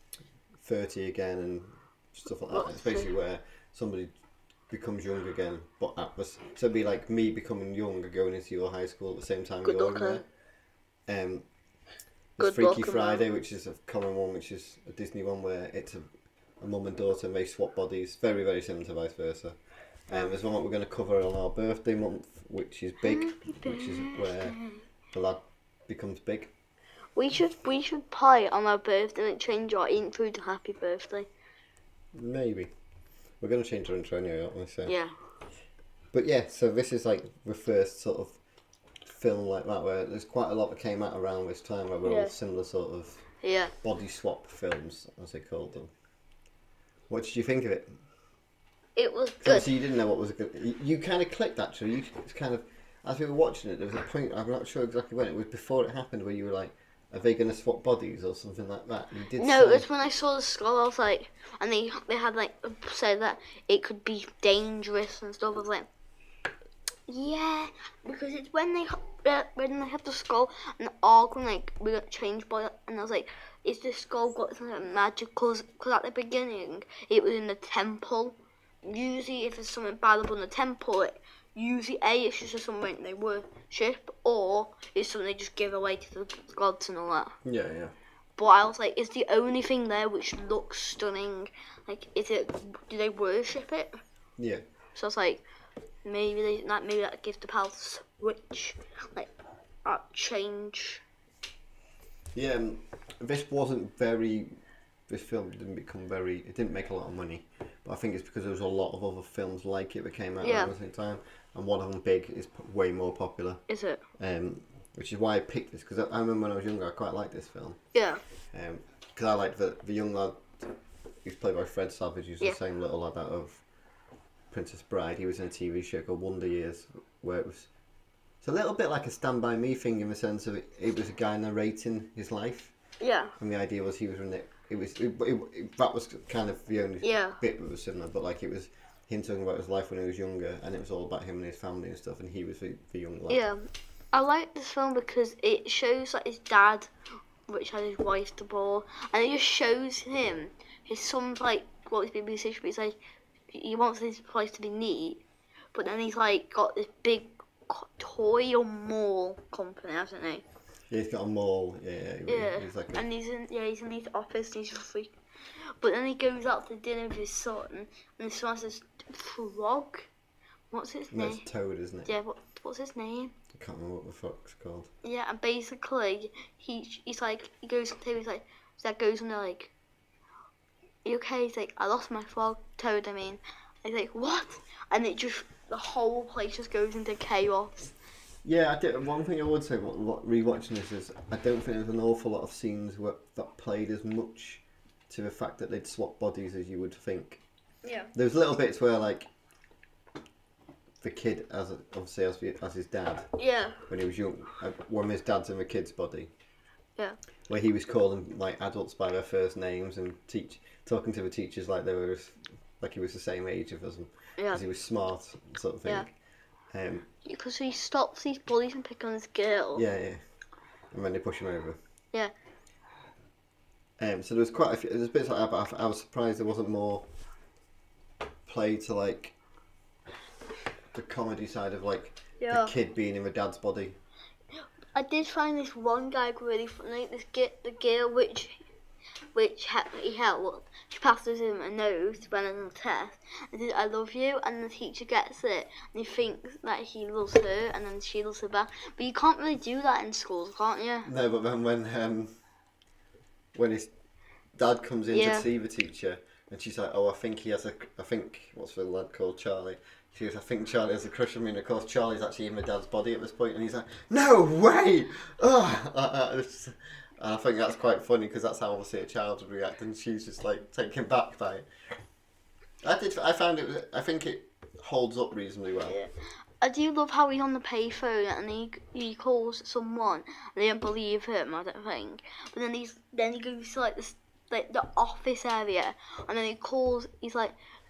thirty again and stuff like that. It's basically where somebody becomes young again, but at the, s- so it'd be like me becoming younger going into your high school at the same time Good you're in luck, there. Um, Good there's Freaky luck, man. Friday, which is a common one, which is a Disney one where it's a, a mum and daughter and they swap bodies. Very very similar to vice versa. Um, there's one that we're going to cover on our birthday month, which is big, which is where the lad becomes big. We should we should play on our birthday and change our intro to Happy Birthday. Maybe. We're going to change our intro anyway, aren't we? So. Yeah. But yeah, so this is like the first sort of film like that where there's quite a lot that came out around this time where we're Yeah. all similar sort of Yeah. body swap films, as they called them. What did you think of it? It was So good. obviously you didn't know what was good. You, you kind of clicked actually. You it's kind of as we were watching it, there was a point. I'm not sure exactly when it was before it happened, where you were like, "Are they going to swap bodies or something like that?" You did. No, it say- was when I saw the skull. I was like, and they they had like said that it could be dangerous and stuff. I was like, yeah, because it's when they uh, when they had the skull and the orc and like we got changed by it, and I was like, is this skull got something magical? Because at the beginning it was in the temple. Usually, if there's something bad up on the temple, it, usually a it's just something they worship, or it's something they just give away to the gods and all that. Yeah, yeah. But I was like, is the only thing there which looks stunning? Like, is it? Do they worship it? Yeah. So I was like, maybe they that maybe that gives the palace switch, like, a change. Yeah, um, this wasn't very. This film didn't become very. It didn't make a lot of money, but I think it's because there was a lot of other films like it that came out Yeah. at the same time, and one of them big is p- way more popular, Is it? um, which is why I picked this because I, I remember when I was younger I quite liked this film Yeah. because I liked the the young lad who's played by Fred Savage, who's Yeah. the same little lad out of Princess Bride. He was in a TV show called Wonder Years, where it was it's a little bit like a Stand By Me thing in the sense of it, it was a guy narrating his life. Yeah. And the idea was he was in it. It was it, it, it- that was kind of the only Yeah. bit that was similar, but like it was him talking about his life when he was younger, and it was all about him and his family and stuff, and he was the, the young lad. Yeah. I like this film because it shows like his dad, which had his wife to ball, and it just shows him his son's like what he's been musician, but he's like he wants his place to be neat, but then he's like got this big co- toy or mall company, hasn't he? Yeah, he's got a mall. Yeah, he- Yeah. he's like a- and he's in yeah he's in his office and he's just freak. But then he goes out to dinner with his son, and his son says frog. What's his no, name? it's Toad, isn't it? Yeah, what, what's his name? I can't remember what the fuck's called. Yeah, and basically he he's like he goes to he's like that goes and they're like, you okay? He's like, I lost my frog toad. I mean, he's like, what? And it just the whole place just goes into chaos. Yeah, I did, one thing I would say about wa- rewatching this is I don't think there's an awful lot of scenes where, that played as much to the fact that they'd swap bodies as you would think. Yeah. There's little bits where like the kid, as obviously as, the- as his dad Yeah, when he was young, uh, when his dad's in the kid's body, yeah, where he was calling like adults by their first names and teach talking to the teachers like they were like he was the same age of us, Yeah. because he was smart sort of thing. Yeah. Um, because he stops these bullies from picking on this girl. yeah, yeah, and then they push him over. yeah. Um, so there was quite a few. There's bits like that, but I, I was surprised there wasn't more play to like the comedy side of like Yeah. the kid being in the dad's body. I did find this one gag really funny. This get the girl which which ha- he helped, she passes him a note when on a test and says, "I love you," and the teacher gets it and he thinks that he loves her, and then she loves her back. But you can't really do that in schools, can't you? No, but then when um, when his dad comes in Yeah. to see the teacher, and she's like, "Oh, I think he has a, I think what's the lad called Charlie." She goes, I think Charlie has a crush on me, and of course Charlie's actually in my dad's body at this point, and he's like, "No way!" Ugh. Uh, uh, it's- and I think that's quite funny because that's how obviously a child would react, and she's just like taken back by it. I did. I found it. was- I think it holds up reasonably well. I do love how he's on the payphone and he he calls someone and they don't believe him. I don't think. But then he's then he goes to like this like the office area and then he calls. He's like.